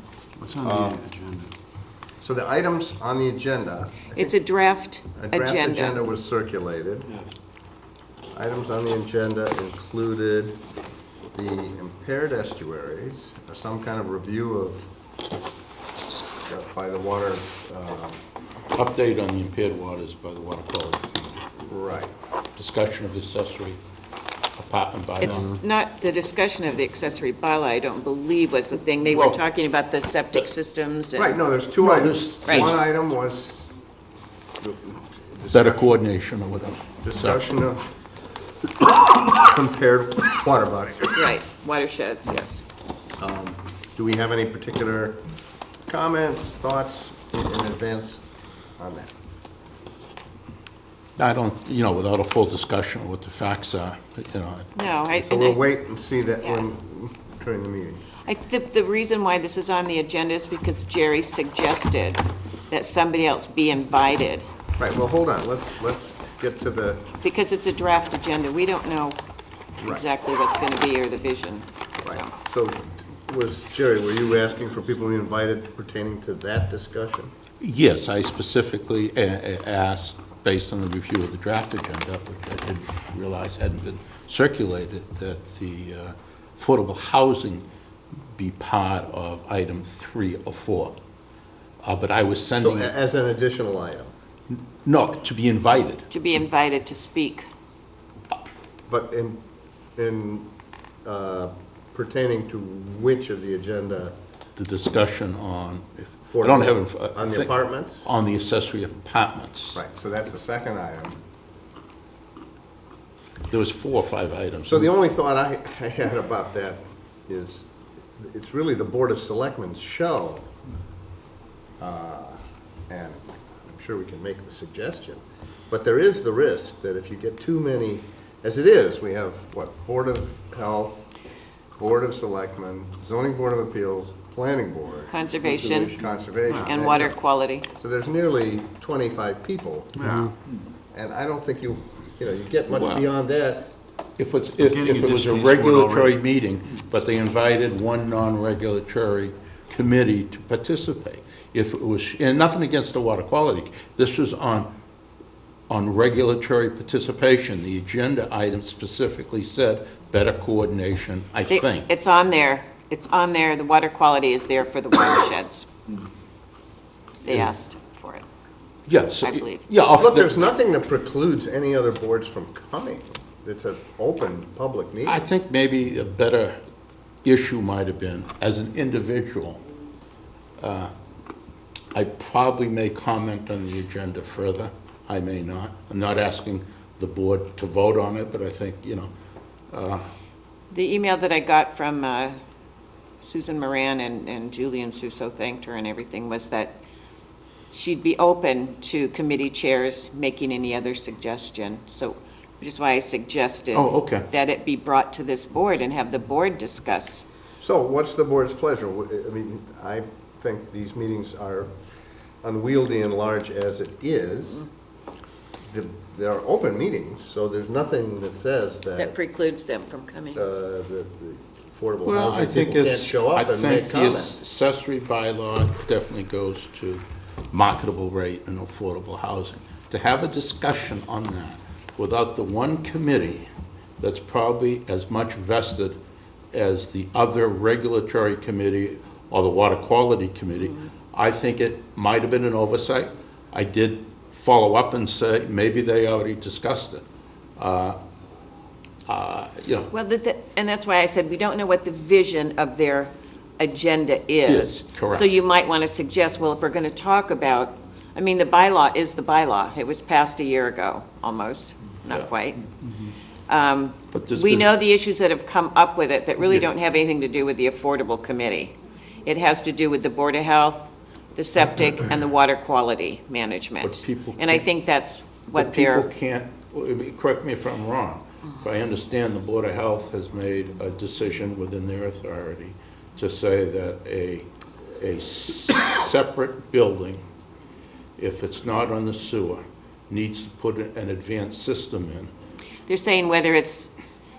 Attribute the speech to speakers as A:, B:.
A: What's on the agenda?
B: So the items on the agenda,
C: It's a draft
B: a draft agenda
C: agenda.
B: was circulated.
A: Yes.
B: Items on the agenda included the impaired estuaries, or some kind of review of, by the water, um,
D: Update on the impaired waters by the Water Quality Committee.
B: right.
D: Discussion of accessory apartment
B: Uh-huh.
D: bylaw.
C: It's not, the discussion of the accessory bylaw, I don't believe was the thing. They were
D: Well-
C: talking about the septic systems and.
B: Right, no, there's two items.
D: this-
C: Right.
B: One item was. the-
D: Better coordination or whatever.
B: Discussion of compared water body.
C: Right, watersheds, yes.
B: Do we have any particular comments, thoughts in in advance on that?
D: I don't, you know, without a full discussion of what the facts are, you know.
C: No, I,
B: So
C: and
B: we'll
C: I,
B: wait and see that when, during the meeting.
C: I think the reason why this is on the agenda is because Jerry suggested that somebody else be invited,
B: Right, well, hold on, let's, let's get to the,
C: because it's a draft agenda. We don't know
B: Right.
C: exactly what's going to be or the vision, so.
B: right. So was, Jerry, were you asking for people to be invited pertaining to that discussion?
D: Yes, I specifically uh, uh, asked, based on the review of the draft agenda, which I didn't realize hadn't been circulated, that the uh, affordable housing be part of item three or four. Uh, But I was
B: So eh,
D: sending,
B: a- as an additional item,
D: no, to be invited.
C: To be invited to speak.
B: but in, in uh, pertaining to which of the agenda?
D: the discussion on, if-
B: For
D: I don't
B: the-
D: have. uh, it in-
B: on the
D: I think-
B: apartments?
D: On the accessory apartments.
B: Right, so that's the second item.
D: There was four or five items.
B: So the only thought I, I had about that is, it's really the Board of Selectmen's show. uh, And I'm sure we can make the suggestion, but there is the risk that if you get too many, as it is, we have, what, Board of Health, Board of Selectmen, Zoning Board of Appeals, Planning Board.
C: Conservation.
B: Conservation.
C: And water quality.
B: So there's nearly twenty-five people,
A: Yeah,
B: and I don't think you, you know, you get much
D: Wow.
B: beyond that.
D: If it's, if
A: getting
D: if it was a
A: in this case, we're already-
D: regulatory meeting, but they invited one non-regulatory committee to participate. If it was, and nothing against the water quality, this was on, on regulatory participation. The agenda item specifically said better coordination, I
C: They-
D: think.
C: It's on there. It's on there. The water quality is there for the watersheds.
D: Mm-hmm.
C: They asked for it.
D: Yes.
C: I believe.
D: Yeah. off
B: Look,
D: the-
B: there's nothing that precludes any other boards from coming. It's an open, public meeting.
D: I think maybe a better issue might have been, as an individual, uh, I probably may comment on the agenda further, I may not. I'm not asking the board to vote on it, but I think, you know,
C: The email that I got from uh, Susan Moran and and Julian Suso thanked her and everything was that she'd be open to committee chairs making any other suggestion. So, which is why I suggested.
D: Oh, okay.
C: That it be brought to this board and have the board discuss.
B: So what's the board's pleasure? W- I mean, I think these meetings are unwieldy and large as it is.
D: Mm-hmm.
B: The- There are open meetings, so there's nothing that says that
C: That
B: uh,
C: precludes them from coming.
B: the the affordable
D: well, I
B: housing
D: think
B: people can't
D: it's,
B: show
D: I
B: up and
D: think
B: make
D: the
B: comments.
D: accessory bylaw definitely goes to marketable rate and affordable housing. To have a discussion on that without the one committee that's probably as much vested as the other regulatory committee or the water quality committee,
B: Mm-hmm.
D: I think it might have been an oversight. I did follow up and say, maybe they already discussed it. Uh, uh, You know,
C: Well, that, that- and that's why I said, we don't know what the vision of their agenda is.
D: Is, correct.
C: So you might want to suggest, well, if we're going to talk about, I mean, the bylaw is the bylaw. It was passed a year ago, almost,
D: Yeah.
C: not quite. Um,
D: but there's
C: We
D: been-
C: know the issues that have come up with it that really
D: Yeah.
C: don't have anything to do with the Affordable Committee. It has to do with the Board of Health, the septic, and the water quality management.
D: But people
C: And I
D: can't-
C: think that's what
D: But
C: they're.
D: people can't, correct me if I'm wrong, if I understand, the Board of Health has made a decision within their authority to say that a, a separate building, if it's not on the sewer, needs to put an advanced system in
C: They're saying whether it's